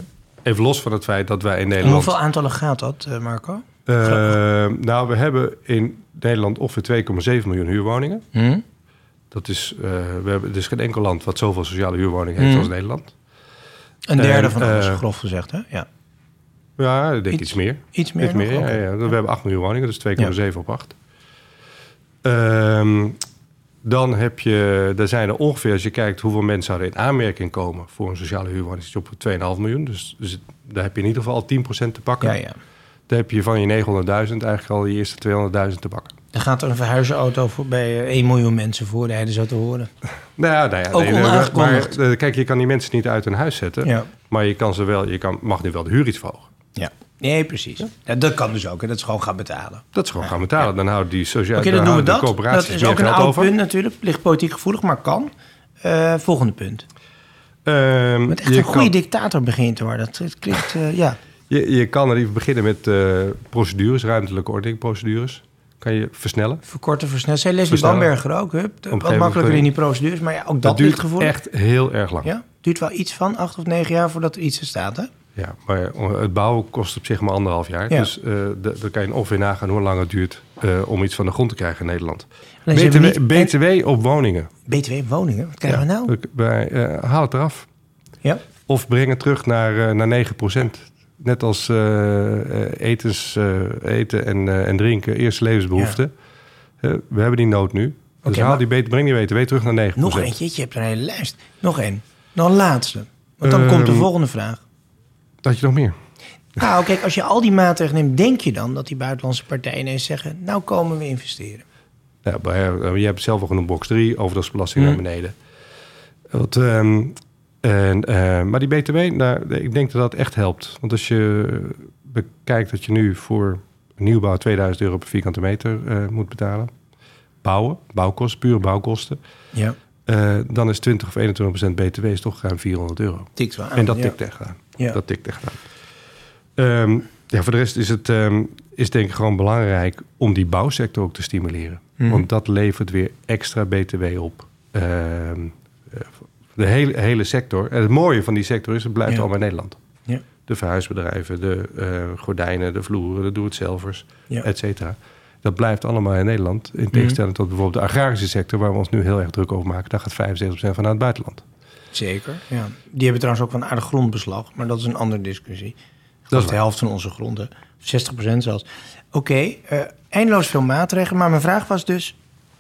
Even los van het feit dat wij in Om Nederland... hoeveel aantallen gaat dat, eh, Marco? Eh, nou, we hebben in Nederland ongeveer 2,7 miljoen huurwoningen. Hm? Dat is, eh, we hebben, er is geen enkel land wat zoveel sociale huurwoningen heeft Hmm. als Nederland. Een derde Eh, van alles, eh, grof gezegd. Hè? Ja. Ja, ik denk Iets- iets, meer. Iets meer iets meer nog? ja, Oké. ja. We hebben 8 miljoen woningen, dus 2,7 op 8. Ehm, Dan heb je, daar zijn er ongeveer, als je kijkt hoeveel mensen er in aanmerking komen voor een sociale huurwoning, zit je op 2,5 miljoen. Dus, dus daar heb je in ieder geval al 10% te pakken. Ja, ja. Dan heb je van je 900.000 eigenlijk al je eerste 200.000 te pakken. Er gaat een verhuizenauto voor bij eh, 1 miljoen mensen voorrijden, zo te horen. Nou ja, nou ja Ook maar- onaangekondigd. maar, eh, kijk, je kan die mensen niet uit hun huis zetten. Ja. Maar je, kan ze wel, je kan, mag nu wel de huur iets verhogen. Ja. Nee, precies. Ja, dat kan dus ook. En dat is gewoon gaan betalen. Dat is gewoon gaan betalen. Dan houden die sociale Oké, dan dan doen we houden dat. de Dat coöperaties is meer ook een geld oud over. punt natuurlijk. Ligt politiek gevoelig, maar kan. Eh, volgende punt. Ehm, Met echt je een goede kan- dictator begint te worden. Dat, dat klinkt, eh, ja. Je, je kan er even beginnen met eh, procedures, ruimtelijke ordeningprocedures. Kan je versnellen. Verkorten, versnellen. Zij Leslie Versnellen. Bamberger ook. Hup. gegeven Wat moment makkelijker kun in je- die procedures. Maar ja, ook dat, ligt duurt gevoelig. echt heel erg lang. Ja. Ja? Duurt wel iets van acht of negen jaar voordat er iets er staat, hè? maar eh, het bouwen kost op zich maar anderhalf jaar. Ja. Dus eh, d- dan kan je ongeveer nagaan hoe lang het duurt eh, om iets van de grond te krijgen in Nederland. Alleen ze hebben BTW, niet- BTW op woningen. BTW woningen, wat krijgen we nou? Ik- Bij, eh, haal het eraf. Ja. Of breng het terug naar, eh, naar 9%. Net als eh, eh, etens, eh, eten en, eh, en drinken, eerste levensbehoeften. Eh, we hebben die nood nu. dus Oké, haal maar- die bet- breng die BTW terug naar 9%. Nog eentje, je hebt er een hele lijst. Nog één. Dan een laatste. Want dan komt de Ehm. volgende vraag. Dat je nog meer. Nou, kijk, als je al die maatregelen neemt, denk je dan dat die buitenlandse partijen ineens zeggen: Nou komen we investeren? Ja, maar, eh, je hebt zelf al genoemd box 3, overdagsbelasting naar beneden. Wat, ehm, en, eh, maar die BTW, daar, ik denk dat dat echt helpt. Want als je bekijkt dat je nu voor nieuwbouw 2000 euro per vierkante meter eh, moet betalen. Bouwen, bouwkosten, pure bouwkosten. Ja, eh, dan is 20 of 21 procent BTW is toch ruim 400 euro. tikt wel aan. En dat Ah, ja. tikt echt aan. Ja. Dat tikt echt aan. Ehm, ja, voor de rest is het ehm, is denk ik gewoon belangrijk om die bouwsector ook te stimuleren. Mhm. Want dat levert weer extra BTW op. Ehm, eh, de hele, hele sector. En het mooie van die sector is, het blijft Ja. allemaal in Nederland. Ja. De verhuisbedrijven, de eh, gordijnen, de vloeren, de doe-het-zelvers, Ja. Mhm. et cetera. Dat blijft allemaal in Nederland. In tegenstelling tot bijvoorbeeld de agrarische sector, waar we ons nu heel erg druk over maken. Daar gaat 75% van naar het buitenland. Zeker. Ja. Die hebben trouwens ook wel een aardig grondbeslag, maar dat is een andere discussie. Dat is de waar. helft van onze gronden, 60% zelfs. Oké, eh, eindeloos veel maatregelen, maar mijn vraag was dus: